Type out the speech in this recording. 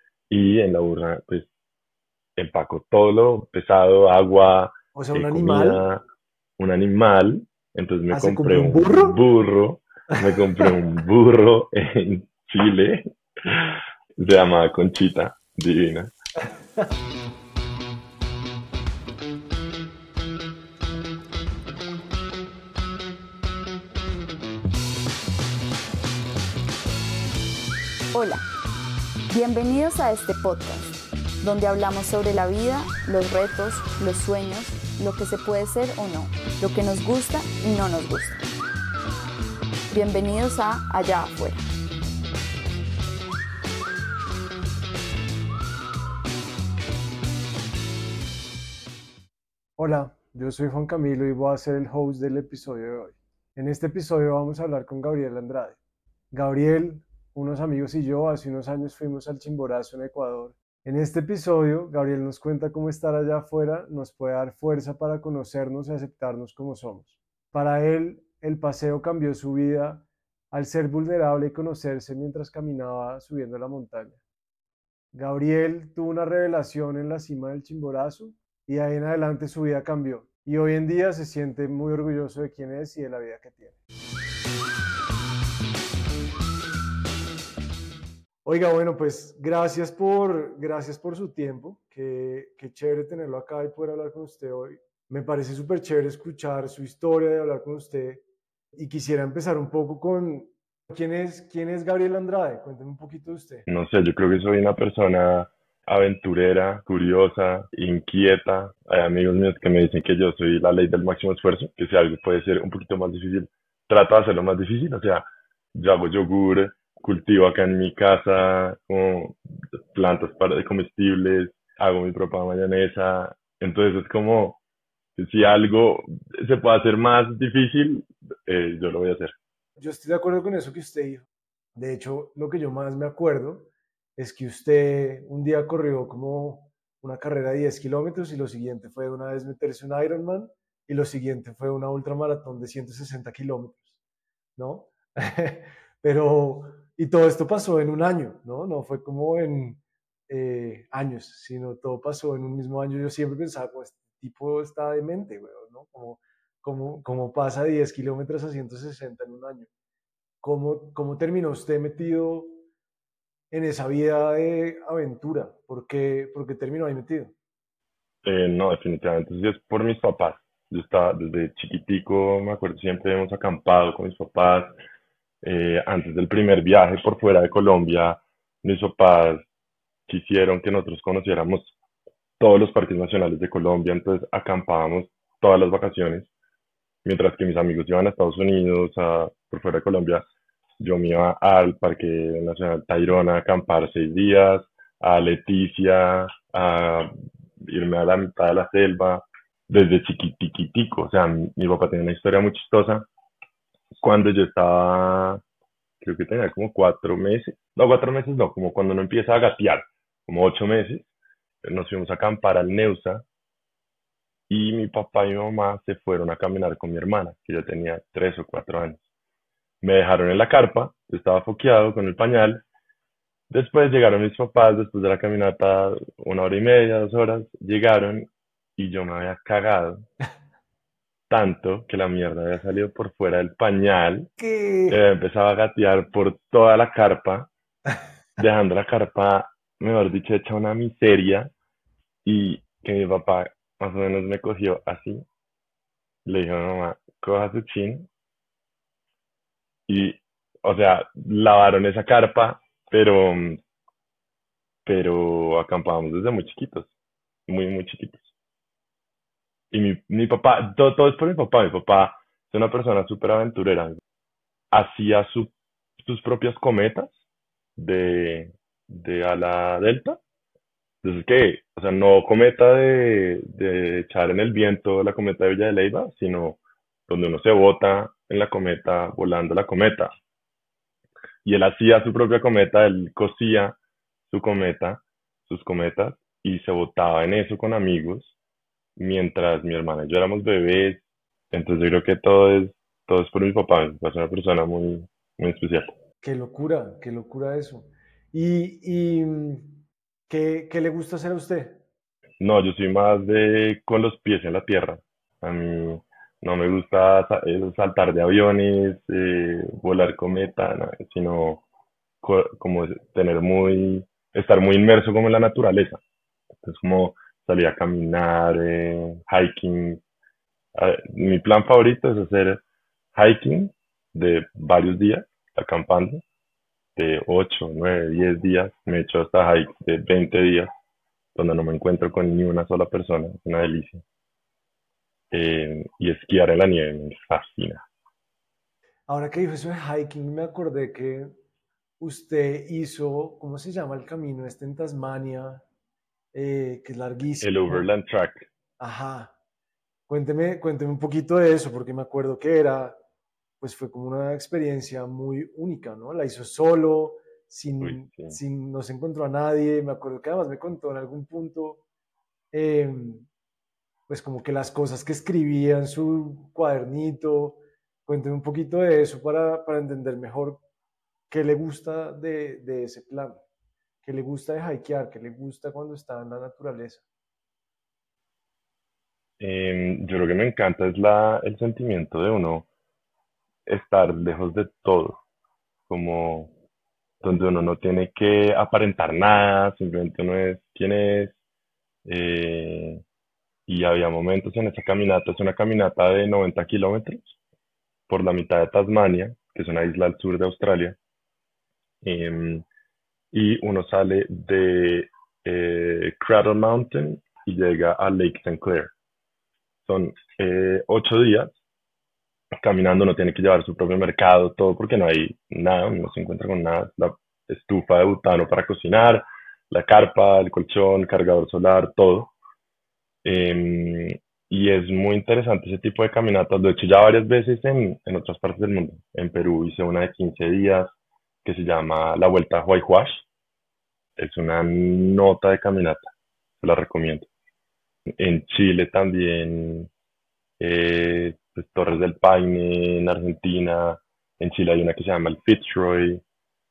Y en la burra, pues, empaco todo lo pesado, agua, O sea, un eh, animal. comida, un animal. Entonces me Ah, ¿se compré un burro? burro, me compré un burro en Chile, se llamaba Conchita, divina. Hola, bienvenidos a este podcast, donde hablamos sobre la vida, los retos, los sueños, lo que se puede ser o no, lo que nos gusta y no nos gusta. Bienvenidos a Allá afuera. Hola, yo soy Juan Camilo y voy a ser el host del episodio de hoy. En este episodio vamos a hablar con Gabriel Andrade. Gabriel, unos amigos y yo hace unos años fuimos al Chimborazo en Ecuador. En este episodio, Gabriel nos cuenta cómo estar allá afuera nos puede dar fuerza para conocernos y aceptarnos como somos. Para él, el paseo cambió su vida al ser vulnerable y conocerse mientras caminaba subiendo la montaña. Gabriel tuvo una revelación en la cima del Chimborazo y de ahí en adelante su vida cambió. Y hoy en día se siente muy orgulloso de quién es y de la vida que tiene. Oiga, bueno, pues gracias por, gracias por su tiempo. Qué, qué chévere tenerlo acá y poder hablar con usted hoy. Me parece súper chévere escuchar su historia y hablar con usted. Y quisiera empezar un poco con quién es, quién es Gabriel Andrade. Cuénteme un poquito de usted. No sé, yo creo que soy una persona aventurera, curiosa, inquieta. Hay amigos míos que me dicen que yo soy la ley del máximo esfuerzo, que si algo puede ser un poquito más difícil, trato de hacerlo más difícil. O sea, yo hago yogur, cultivo acá en mi casa como plantas para comestibles, hago mi propia mayonesa. Entonces es como, si algo se puede hacer más difícil, eh, yo lo voy a hacer. Yo estoy de acuerdo con eso que usted dijo. De hecho, lo que yo más me acuerdo es que usted un día corrió como una carrera de 10 kilómetros y lo siguiente fue una vez meterse un Ironman y lo siguiente fue una ultramaratón de 160 kilómetros, ¿no? Pero, y todo esto pasó en un año, ¿no? No fue como en eh, años, sino todo pasó en un mismo año. Yo siempre pensaba, como este tipo está demente, weón, ¿no? Como, como, como pasa de 10 kilómetros a 160 en un año. ¿Cómo, cómo terminó usted metido en esa vida de aventura? ¿Por qué, por qué terminó ahí metido? Eh, no, definitivamente. Es por mis papás. Yo estaba desde chiquitico, me acuerdo, siempre hemos acampado con mis papás. Eh, antes del primer viaje por fuera de Colombia, mis papás quisieron que nosotros conociéramos todos los parques nacionales de Colombia, entonces acampábamos todas las vacaciones, mientras que mis amigos iban a Estados Unidos, a, por fuera de Colombia, yo me iba al Parque Nacional Tayrona a acampar seis días, a Leticia, a irme a la mitad de la selva, desde chiquitiquitico, o sea, mi, mi papá tiene una historia muy chistosa. Cuando yo estaba, creo que tenía como cuatro meses, no, cuatro meses no, como cuando uno empieza a gatear, como ocho meses, nos fuimos a acampar al Neusa y mi papá y mi mamá se fueron a caminar con mi hermana, que yo tenía tres o cuatro años. Me dejaron en la carpa, yo estaba foqueado con el pañal. Después llegaron mis papás, después de la caminata, una hora y media, dos horas, llegaron y yo me había cagado tanto que la mierda había salido por fuera del pañal, ¿Qué? eh, empezaba a gatear por toda la carpa, dejando la carpa, mejor dicho, hecha una miseria, y que mi papá más o menos me cogió así, le dijo a mi mamá, coja su chin, y, o sea, lavaron esa carpa, pero, pero acampábamos desde muy chiquitos, muy, muy chiquitos. Y mi, papá, todo, todo es por mi papá, mi papá es una persona súper aventurera, hacía su, sus propias cometas de, de ala delta. Entonces, ¿qué? O sea, no cometa de, de echar en el viento la cometa de Villa de Leyva, sino donde uno se bota en la cometa, volando la cometa. Y él hacía su propia cometa, él cosía su cometa, sus cometas, y se botaba en eso con amigos, mientras mi hermana y yo éramos bebés. Entonces yo creo que todo es, todo es por mi papá, mi papá es una persona muy, muy especial. Qué locura, qué locura eso. ¿Y, ¿qué, qué le gusta hacer a usted? No, yo soy más de con los pies en la tierra. A mí no me gusta eh, saltar de aviones, eh, volar cometa, sino como tener muy, estar muy inmerso como en la naturaleza. Entonces como salir a caminar, eh, hiking. mi plan favorito es hacer hiking de varios días, acampando, de 8, 9, 10 días. Me he hecho hasta hike de 20 días, donde no me encuentro con ni una sola persona. Es una delicia. Eh, y esquiar en la nieve me fascina. Ahora que dijo eso de hiking, me acordé que usted hizo, ¿cómo se llama el camino este en Tasmania? Eh, que es larguísimo. El Overland Track. Ajá. Cuénteme, cuénteme un poquito de eso, porque me acuerdo que era, pues fue como una experiencia muy única, ¿no? La hizo solo, sin, sin no se encontró a nadie. Me acuerdo que además me contó en algún punto eh, pues como que las cosas que escribía en su cuadernito. Cuénteme un poquito de eso para, para entender mejor qué le gusta de, de, ese plan, qué le gusta de hikear, qué le gusta cuando está en la naturaleza. Em, yo lo que me encanta es la, el sentimiento de uno estar lejos de todo, como donde uno no tiene que aparentar nada, simplemente uno es quien es, eh, y había momentos en esa caminata, es una caminata de 90 kilómetros por la mitad de Tasmania, que es una isla al sur de Australia, em, y uno sale de eh, Cradle Mountain y llega a Lake St. Clair. Son eh, ocho días caminando, no tiene que llevar su propio mercado, todo porque no hay nada, no se encuentra con nada, la estufa de butano para cocinar, la carpa, el colchón, cargador solar, todo. Em, y es muy interesante ese tipo de caminatas. Lo he hecho ya varias veces en, en otras partes del mundo. En Perú hice una de 15 días que se llama La Vuelta a Huayhuash. Es una nota de caminata, la recomiendo. En Chile también, eh, pues, Torres del Paine, en Argentina. En Chile hay una que se llama el Fitzroy.